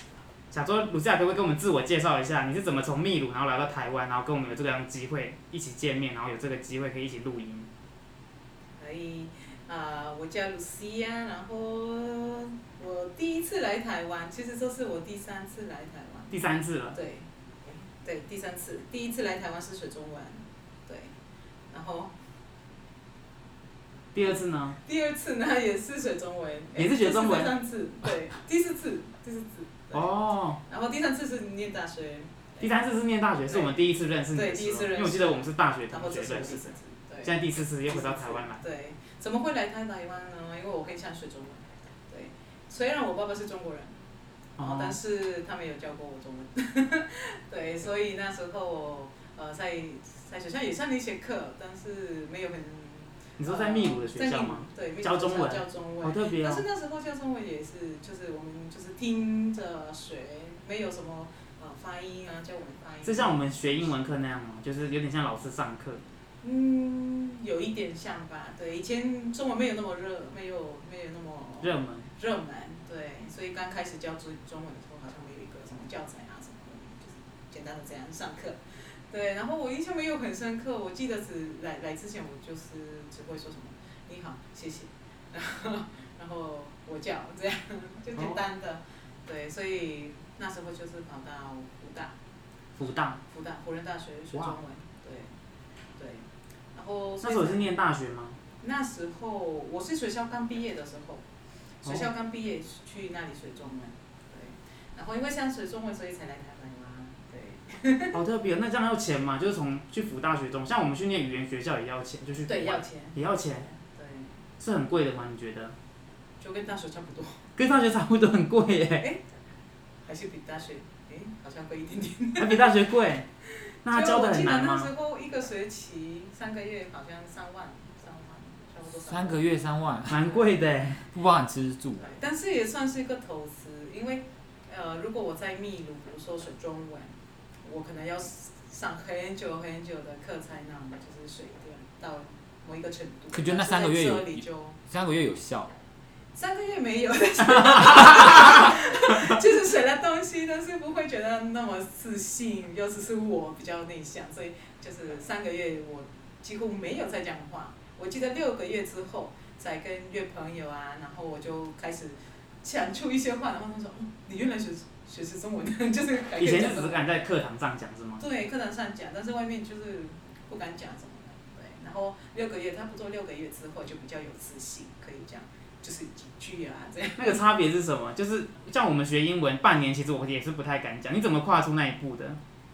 想说卢西亚可不可以跟我们自我介绍一下？你是怎么从秘鲁然后来到台湾，然后跟我们有这样机会一起见面，然后有这个机会可以一起录音？可以，啊、我叫 Lucia，然啊后呃我第一次来台湾，其实这是我第三次来台湾，第三次了，对，对，第三次，第一次来台湾是水中湾，对，然后第二次呢？第二次呢也是水 中文，也是学中文第三次，对，第四次，第四次，对，哦，然后第三次是念大学，第三次是念大学，是我们第一次认识你对的时第一候次认识因为我记得我们是大学然同后学这是我认第识四的，次，对，现在第四次又回到台湾来。对，怎么会来台台湾呢？因为我可以讲水中文，对，虽然我爸爸是中国人。哦，但哦，是他们有教过我中文， 对，所以那时候我呃在在学校也上了一些课，但是没有很。呃你说在秘鲁的学在秘校吗？？对，秘鲁教中文教中好文。特别但哦是。那时候教中文也是，就是我们就是听着学，没有什么呃发音啊，教我们发音。是像我们学英文课那样吗？就是有点像老师上课。嗯，有一点像吧，对，以前中文没有那么热，没有没有那么热门热门，对，所以刚开始教中中文的时候，好像没有一个什么教材啊什么的，就是简单的这样上课。对，然后我印象没有很深刻，我记得只来来之前我就是只会说什么你好，谢谢，然后然后我叫这样，就简单的。对，所以那时候就是跑到湖大，辅大，湖大湖人大学学中哇文，对对，然后哦那所以时候是念大学 吗？那时候我是学校刚毕业的时候，哦学校刚毕业去那里学中文，对，然后因为想学中文，所以才来台湾嘛，对，好特别哦。那这样要钱吗？就是从去辅大学中，像我们去念语言学校也要钱，就去对国外要钱，也要钱，对，是很贵的吗？你觉得？就跟大学差不多，跟大学差不多很贵耶，还是比大学，诶，好像贵一点点。还比大学 贵。 那他教的很难就我记得那吗？时候一个学期三个月好像三万，三万，差不多三月，个月三万，蛮贵的耶，不包含吃住对，但是也算是一个投资，因为呃，如果我在秘鲁，比如说学中文，我可能要上很久很久的课才能就是水电到某一个程度。可觉得那三个月有但是在这里就三个月有效。三个月没 有，就是学了东西，但是不会觉得那么自信，尤其是我比较内向，所以就是三个月我几乎没有在讲话。我记得六个月之后才跟约朋友啊，然后我就开始讲出一些话，然后他说：“嗯，你原来学学是中文 的，就是感觉以前讲是只敢在课堂上讲是吗？对，课堂上讲，但是外面就是不敢讲什么的。对，然后六个月，差不多六个月之后就比较有自信，可以讲就是几句啊这样。那个差别是什么？就是像我们学英文半年，其实我也是不太敢讲。你怎么跨出那一步的？